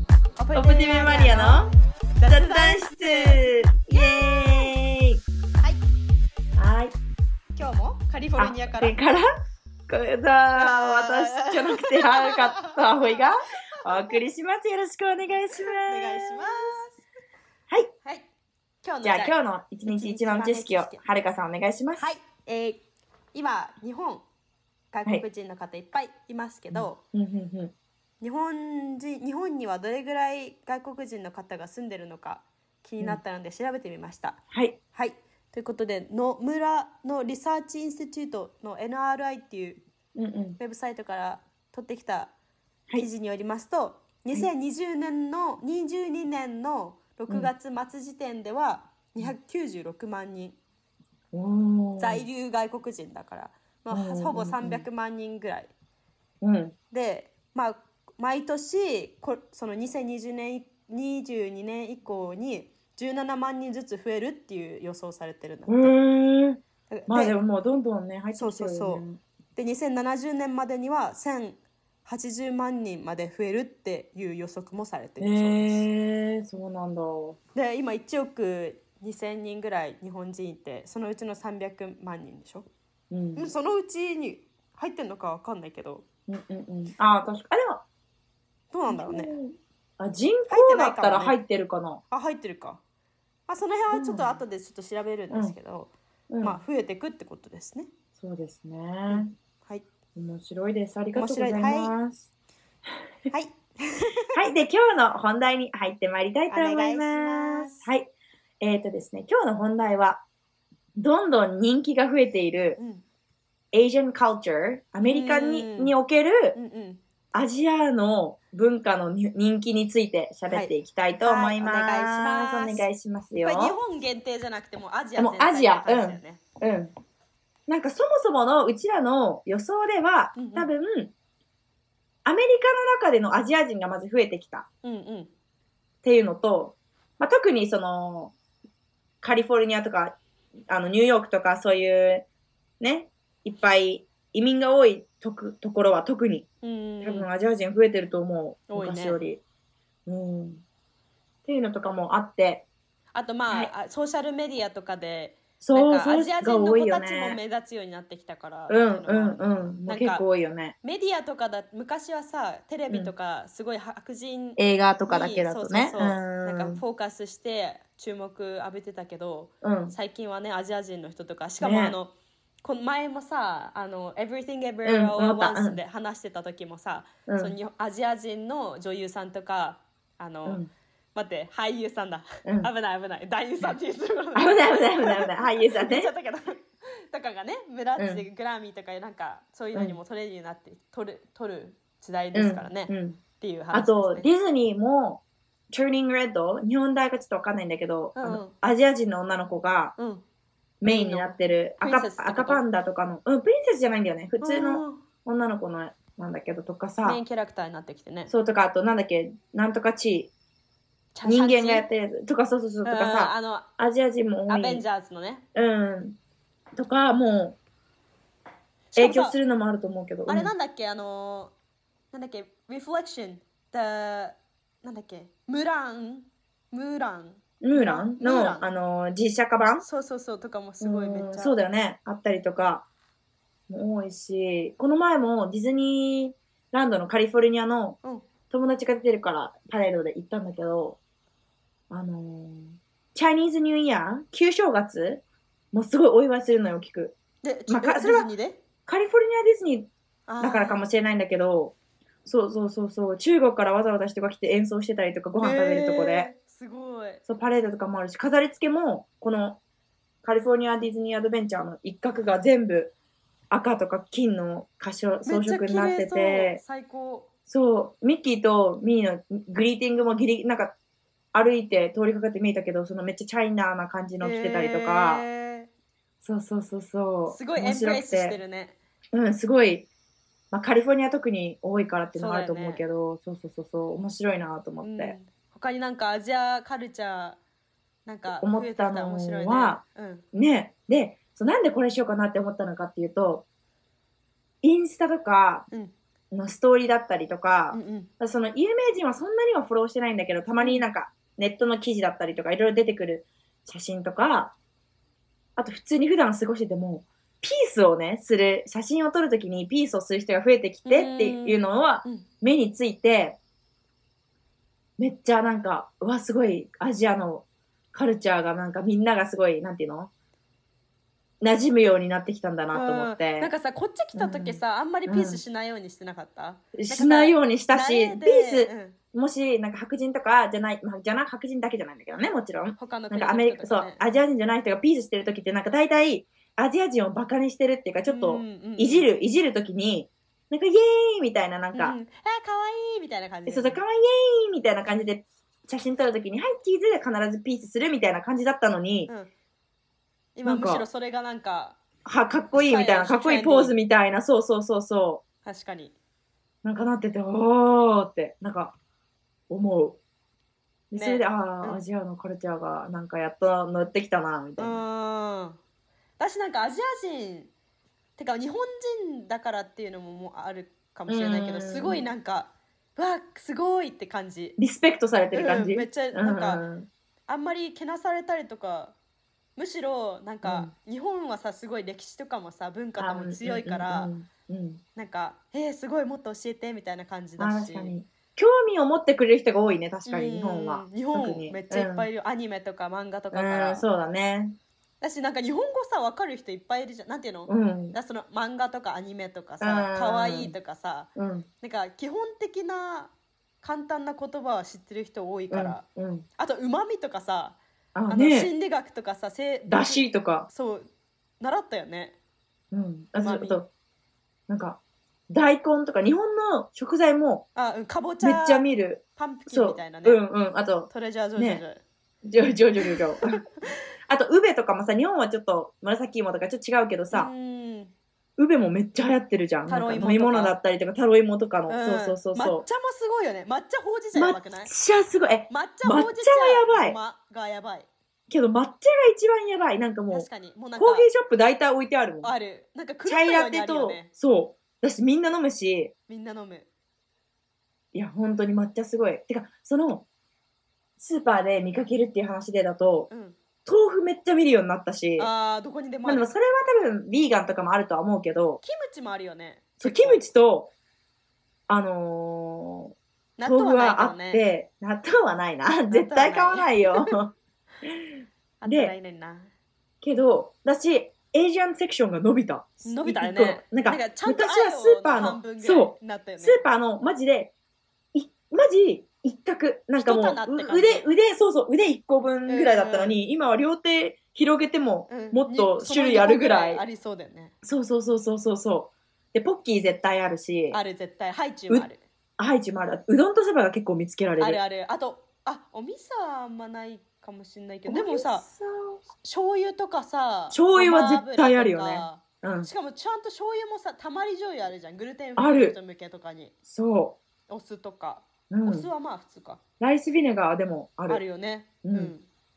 ポプティメマリアの雑談室イエーイはいはい今日もカリフォルニアからあこれからこれだ私じゃなくてはかった葵がお送りしますよろしくお願いしますお願いしますはいはい今日のじゃあ今日日の一日一番の知識をはるかさんお願いしますはいえー、今日本外国人の方いっぱいいますけど、うんうんうん日本人日本にはどれぐらい外国人の方が住んでるのか気になったので調べてみました、はいはいということで野村のリサーチインスティテュートの NRI っていううんうんウェブサイトから取ってきたはい記事によりますと、2020年の22年の6月末時点では296万人、おー在留外国人だから、まあ、うんうんうんほぼ300万人ぐらいうんで、まあ、毎年こその2020年22年以降に17万人ずつ増えるっていう予想されてるんだってうーんでまあでももうどんどんね入ってきてるそよねうそうそうで2070年までには1080万人まで増えるっていう予測もされてるそうです。えー、そうなんだで今1億2,000人ぐらい日本人いてそのうちの300万人でしょ、うんうんそのうちに入ってんのかわかんないけどうんうんうんああ確かあでもどうなんだろうね。あ人口だったら入ってるかな。あ入ってるか。まあ、その辺はちょっと後でちょっと調べるんですけど、うんまあ増えてくってことですね。そうですね。はい。面白いです。ありがとうござい面白ます。はい。はい、で今日の本題に入ってまいりたいと思いお願まいしす。ますはい。えっ、とですね、今日の本題はどんどん人気が増えているうん。 Asian culture、アメリカにうんにおけるうんうん。アジアの文化のに人気について喋っていきたいと思います。はいはいお願いしますお願いしますこよ。れ日本限定じゃなくてもうアジアも全う体って感じだよね。うん。なんかそもそものうちらの予想では、うんうん多分、アメリカの中でのアジア人がまず増えてきたっうんうん。ていうのと、まあ、特にその、カリフォルニアとか、あの、ニューヨークとかそういう、ね、いっぱい移民が多いとくところは特に、うん多分アジア人増えてると思う。多いね昔より。うん。っていうのとかもあって、あとまあ、はいあソーシャルメディアとかでそう、なんかアジア人のそう子いうがた多ちいよもね。目立つようになってきたから、うんっていうのんはうん。もなうんか結構多いよね。メディアとかだ昔はさテレビとかすごい白人に、映画とかだけだとね。そうそうそうなんかフォーカスして注目浴びてたけどうん最近はねアジア人の人とかしかもねあの、この前もさあの「Everything う Everywhere ん All 思った at Once」で話してた時もさ、うんその日本アジア人の女優さんとかあの、うん待って俳優さんだ、 うん危ない危ない男優さんっていうところ危ない危ない危ない危ない。俳優さん言っねちゃ。ったけどとかがねブラッチ、うグラミーとかなんかそういうのにも取れるようになって取る取る時代ですからね、うっんうんていう話あです、ね、と、ディズニーも、Turning Red、日本大がちょっとわかんないんだけど、うんうんあのアジア人の女の子がうん、メインになってるプリン赤セスってこと赤パンダとかの、うん、プリンセスじゃないんだよね。普通のうん女の子のなんだけどとかメイさン、キャラクターになってきてねそうとか、あとなんだっけ、なんとか地位、人間がやってるやつとか、そうそうそうととかさ、あのアジア人も多アベンいジ。ャーズのねうん。とか、もう、し影かも響さするのもあると思うけど。あうれんなんだっけあのーなんだっけ Reflection the なんだっけムランムランムーランのムーランあの実写化版そうそうそうとかもすごいめっうんちゃそうだよねあったりとかも多いしこの前もディズニーランドのカリフォルニアのうん友達が出てるからパレードで行ったんだけどあのーチャイニーズニューイヤー旧正月もうすごいお祝いするのよ聞くでまあちょかデそれィはズニーでカリフォルニアディズニーだからかももしれないんだけどそうそうそうそう中国からわざわざ人が来て演奏してたりとかご飯食べるとこで、すごいそう、パレードとかもあるし、飾り付けも、このカリフォルニアディズニーアドベンチャーの一角が全部赤とか金の歌唱装飾になってめちゃ綺麗てそう、最高そう、ミッキーとミニーのグリーティングもギリ、なんか歩いて通りかかって見えたけど、そのめっちゃチャイナーな感じの着てたりとか、へそうそうそうそーう、すごいエ面ンプ白レイくスしてて、るねうん、すごい、まあ、カリフォルニア特に多いからっていうのもあるそとうだよ思うねけど、そう,、そうそうそう面白いなと思って。うん他になんかアジアカルチャーなんか思っ増えてきたたのはら面白いねうんねでそうなんでこれしようかなって思ったのかっていうとインスタとかうんのストーリーだったりとかう、んうんその有名人はそんなにはフォローしてないんだけど、たまになんかネットの記事だったりとか、いろいろ出てくる写真とか、あと普通に普段過ごしてても、ピースをね、する、写真を撮るときにピースをする人が増えてきてうんっていうのはうん目について、めっちゃなんか、うわ、すごいアジアのカルチャーがなんかみんながすごい、なんていうの馴染むようになってきたんだなと思っうてん、なんかさこっち来た時さ、あんまりピースしないようにしてなかった、しないようにした慣し、れピでース、うんもし、なんか白人とかじゃない、まあ、じゃな、白人だけじゃないんだけどね、もちろん。他のなん国かアメリカ、そう、アジア人じゃない人がピースしてる時って、なんか大体、アジア人をバカにしてるっていうか、ちょっと、いじるる、いじる時に、なんかイエーイみたいな、なんうかん、、あ可愛いみたいな感じそうそう、かわいいみたいな感じで、写真撮る時に、はい、チーズで必ずピースするみたいな感じだったのに、うん、今なんむかしろそれがなんかは、かっこいいみたいな、スタかイリっッシュこいいポーズみたいな、そうそうそうそ確かにう、なんかなってて、おーって、なんか、思う。でねそれで、あうあ、んアジアのカルチャーが、なんかやっと乗ってきたな、みうたいな。ん私なんかアジア人てか日本人だからっていうのももうあるかもしれないけどうんすごいなんかわすごいって感じリスペクトされてる感じ。うんめっちゃなんか、ううあんまりけなされたりとかむしろなんか、日本はさすごい歴史とかもさ文化とかも強いから、うんうんうんうんなんか「えー、すごいもっと教えて」みたいな感じあだし確かに。興味を持ってくれる人が多いね、確かに、日本はう。ん日本特にめっちゃいっぱいいるよ、アニメとか漫画とかから、うん、そうだね。だしなんか日本語さわかる人いっぱいいるじゃんなんていうの、うん。だその漫画とかアニメとかさうん可愛、いとかさうん。なんか基本的な簡単な言葉は知ってる人多いから、うん。うんあとうまみとかさああ、のね心理学とかさせだしとか。そう習ったよねうん。あと、あうまみとなんか、大根とか、日本の食材もあうんかぼちめっゃちゃ見る。パンプキそンみう。たいなね、うんうん。あと、トレジャージョージョージョージョジョジョジョ。あと、ウベとかもさ、日本はちょっと紫芋とかちょっと違うけどさ、うんウベもめっちゃ流行ってるじゃん。なタんロかイ飲モとかみ物だったりとか、タロイモとかの。うんそうそうそう抹茶そもすごいよね抹茶ほうじ茶やばくう。ない抹茶すごい。え、抹茶抹茶ほはうじやばい。茶がやばいけど抹茶が一番やばい。なんかもう確、かにもうなんかコーヒーショップ大体置いてあるもん。あるなんかクチルャッイとよラうにテあるよとね、そう。だしみんな飲むし、みんな飲むいや、本当に抹茶すごい。てか、その、スーパーで見かけるっていう話でだと、うん豆腐めっちゃ見るようになったし、まあーどこにでもああでるもそれは多分、ヴィーガンとかもあるとは思うけど、キムチもあるよねそう、キムチと、あのー、納豆豆腐ははあなっいけどねて、納豆はないな。 絶対買わない よ。あったらいいのになけど、だし、エイジアンセクションが伸びた。伸びたよ一ね個なんか、ちゃんと昔はスーパーアイオン半分の、ぐらいそになったよう、ねスーパーの、マジで、い、マジ、一角。なんかもう、一棚って感うじ腕、腕、そうそう、腕一個分ぐらいだったのに、今は両手広げても、うんもっとにその種類あるぐら二個あい。りそうだよねそうそうそうそうそうそう。で、ポッキー絶対あるし、ある絶対ハイチュウもあるハイチもある。うどんとそばが結構見つけられる。あるあるあとあお味噌はあんまないかもしれないけどでもおさいしそう、醤油とかさ醤油は絶対あるよねごま油とかうん、しかもちゃんと醤油もさたまり醤油あるじゃんグルテンあフリーる人向けとかにそお酢とか、う。うお酢ん、はまあ普通かライスビネガーでもあある。るよねうん